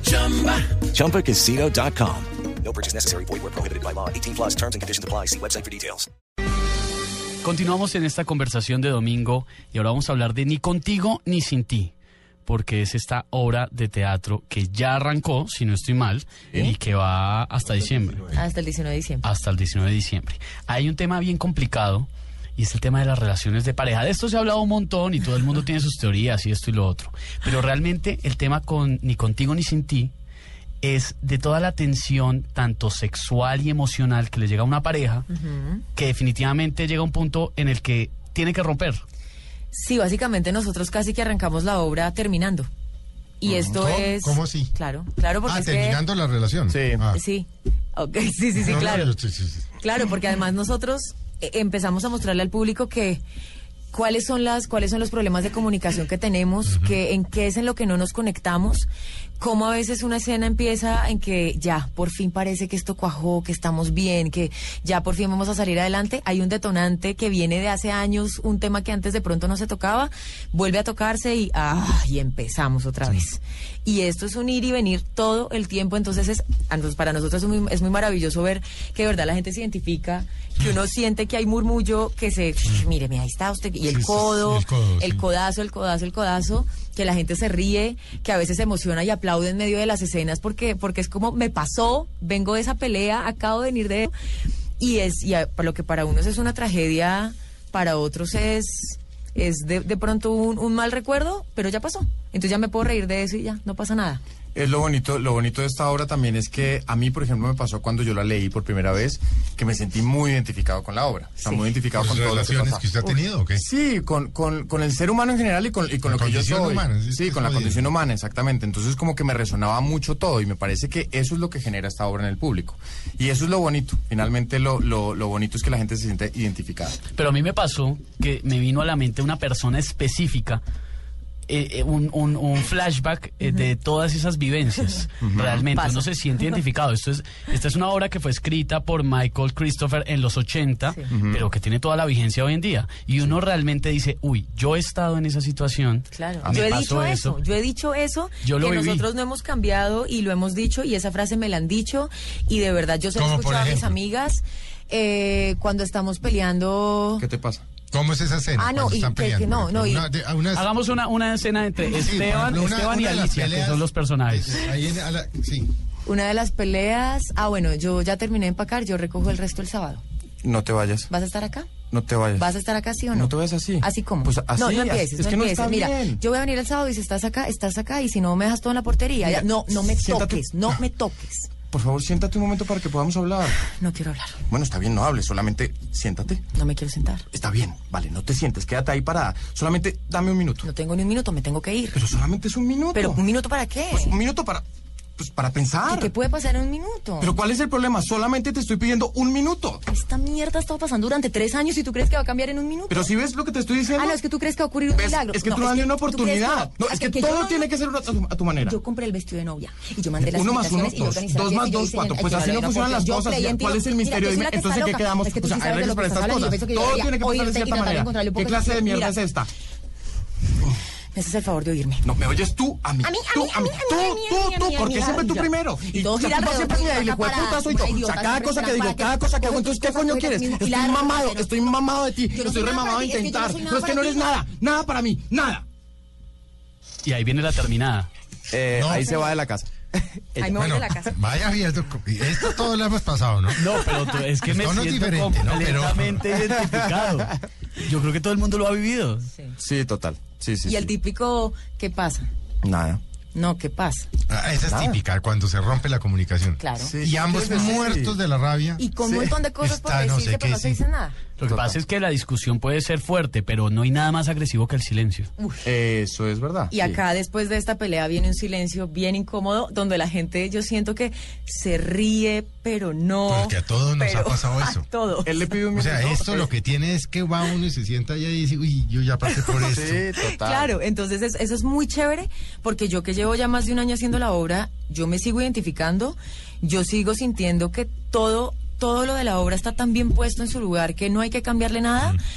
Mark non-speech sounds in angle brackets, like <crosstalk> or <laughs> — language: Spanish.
ChumbaCasino.com. No purchase necessary. Void where prohibited by law. 18 plus terms and conditions apply. See website for details. Continuamos en esta conversación de domingo y ahora vamos a hablar de Ni contigo ni sin ti, porque es esta obra de teatro que ya arrancó, si no estoy mal, y que va hasta diciembre, Hasta el 19 de diciembre. hasta el 19 de diciembre. Hay un tema bien complicado y es el tema de las relaciones de pareja. De esto se ha hablado un montón y todo el mundo tiene sus teorías y esto y lo otro, pero realmente el tema con Ni contigo ni sin ti es de toda la tensión tanto sexual y emocional que le llega a una pareja, que definitivamente llega a un punto en el que tiene que romper. Sí, básicamente nosotros casi que arrancamos la obra terminando. Y esto ¿Cómo? es... ¿Cómo así? Claro, claro, porque Ah, es que- terminando la relación. Sí. Ah. Sí, Ok, <laughs> sí, sí, sí, No, no, claro. yo- sí, sí, sí. Claro, porque además nosotros eh, empezamos a mostrarle al público que cuáles son las cuáles son los problemas de comunicación que tenemos, que en qué es en lo que no nos conectamos, cómo a veces una escena empieza en que ya por fin parece que esto cuajó, que estamos bien, que ya por fin vamos a salir adelante, hay un detonante que viene de hace años, un tema que antes de pronto no se tocaba, vuelve a tocarse y ah, y empezamos otra vez. Y esto es un ir y venir todo el tiempo, entonces es a nos- para nosotros es muy, es muy maravilloso ver que de verdad la gente se identifica, que uno siente que hay murmullo, que se, mire, ahí está usted, y Sí, sí, el sí, codo, el codo, el sí. codazo, el codazo, el codazo, que la gente se ríe, que a veces se emociona y aplaude en medio de las escenas porque, porque es como, me pasó, vengo de esa pelea, acabo de venir de... Y es y a- por lo que para unos es una tragedia, para otros es, es de, de pronto un, un mal recuerdo, pero ya pasó. Entonces ya me puedo reír de eso y ya, no pasa nada. Es lo bonito, lo bonito de esta obra también es que a mí, por ejemplo, me pasó cuando yo la leí por primera vez, que me sentí muy identificado con la obra. O sea, Sí. muy identificado ¿Con con sus todo lo que relaciones pasa. que usted ha tenido o qué? Sí, con, con, con el ser humano en general y con, y con La lo que yo condición soy. humana, es que sí, con la soy- condición humana, exactamente. Entonces como que me resonaba mucho todo y me parece que eso es lo que genera esta obra en el público. Y eso es lo bonito. Finalmente lo, lo, lo bonito es que la gente se siente identificada. Pero a mí me pasó que me vino a la mente una persona específica, eh, eh, un, un- un flashback eh, de todas esas vivencias. Realmente Pasa. uno se siente identificado. Esto es, esta es una obra que fue escrita por Michael Christopher en los 80, pero que tiene toda la vigencia hoy en día. Y uno realmente dice, uy, yo he estado en esa situación. Claro, Ah, me yo he pasó dicho eso, yo he dicho eso, Yo lo que viví. nosotros no hemos cambiado y lo hemos dicho y esa frase me la han dicho y de verdad yo se la he ¿Cómo, por escuchado a mis ejemplo? amigas eh, cuando estamos peleando. ¿Qué te pasa? ¿Cómo es esa escena? Ah, no, cuando y están que- que peleando, no, por ejemplo? no, y- Una de- a unas- Hagamos una, una escena entre sí, por Esteban, ejemplo, una- Esteban y una de las Alicia, que peleas- son los personajes. es- ahí en- a la- sí. Una de las peleas, ah bueno, yo ya terminé de empacar, yo recojo el resto el sábado. No te vayas. ¿Vas a estar acá? No te vayas. ¿Vas a estar acá sí o no? No te ves así. ¿Así como? Pues así, no, no así- empieces, es no que no empieces. está Mira, bien. yo voy a venir el sábado y si estás acá, estás acá y si no me dejas todo en la portería. Ya, no, no me siéntate. toques, no me toques. Por favor, siéntate un momento para que podamos hablar. No quiero hablar, Bueno, está bien, no hables, solamente siéntate. no me quiero sentar. Está bien, vale, no te sientes, quédate ahí parada. Solamente dame un minuto. No tengo ni un minuto, me tengo que ir. Pero solamente es un minuto. ¿Pero un minuto para qué? Pues un minuto para, pues para ¿Qué pensar. qué puede pasar en un minuto? Pero ¿cuál es el problema? Solamente te estoy pidiendo un minuto. Esta mierda ha estado pasando durante tres años y tú crees que va a cambiar en un minuto. Pero si ves lo que te estoy diciendo. ah, no, es que tú crees que va a ocurrir un ¿Ves? milagro. Es que tú no tienes una tú crees que- oportunidad. No, es que, yo todo no- tiene que ser a tu, a tu manera. Yo compré el vestido de novia y yo mandé las Uno más uno, invitaciones y yo dos. organizé las Dos fiestas más y yo dos, hice- cuatro. Ay, Pues que así no no había funcionan una las porción. Yo cosas. creí en ti. ¿Cuál es el Mira, misterio? yo soy Dime, la que está entonces, ¿en loca. qué quedamos? Es que tú O sea, sí hay sabes de lo que estás respuestas para hablando. Yo estas pensé que yo cosas. Todo debería tiene que hoy pasar de irte y cierta tratar de manera. encontrarle un ¿Qué poco de clase de sentido. mierda es Mira, esta? Me haces el favor de oírme. No, me oyes tú a mí. A mí, a tú, mí, a mí, a mí, Tú, a mí, a mí, tú, a tú. mí, ¿Por a qué mí, siempre a tú mí. primero? Y todo o sea, gira tú alrededor siempre de me una y le campana, putas soy yo. una O sea, idiota, cada siempre cosa que trampa, digo, que cada cosa que hago, tú- entonces, tú ¿qué coño eres quieres? un Estoy milagro, mamado, pero- estoy mamado de Yo ti. no Estoy soy nada remamado para de ti, es que yo no intentar. soy nada No es que para no ti. eres nada, nada para mí, nada. Y ahí viene la terminada. Eh, No. ahí se va de la casa. Ahí me voy Bueno, de la casa. vaya viendo. Esto todo lo hemos pasado, ¿no? No, pero tú- es que El me tono es siento diferente, ¿no? Pero- <laughs> completamente identificado. Yo creo que todo el mundo lo ha vivido. Sí, total. Sí, sí. Y el sí. típico, ¿qué pasa? Nada. No, ¿qué pasa? Ah, esa es típica, cuando se rompe la comunicación. Claro. Sí, Y ambos sí, sí, sí. muertos de la rabia. Y con Sí. un montón de cosas por Está no decirse, sé qué, pero no se sí. dice nada. Lo que Total. pasa es que la discusión puede ser fuerte, pero no hay nada más agresivo que el silencio. Eso es Ah, verdad. Y sí. acá después de esta pelea viene un silencio bien incómodo donde la gente yo siento que se ríe, pero no. Porque a todos nos pero ha pasado <laughs> a eso. todos. Él le pide un O sea, minuto. esto lo que tiene es que va uno y se sienta allá y dice, uy, yo ya pasé por esto. Sí, total. Claro, entonces es- eso es muy chévere porque yo que llevo ya más de un año haciendo la obra, yo me sigo identificando, yo sigo sintiendo que todo todo lo de la obra está tan bien puesto en su lugar que no hay que cambiarle nada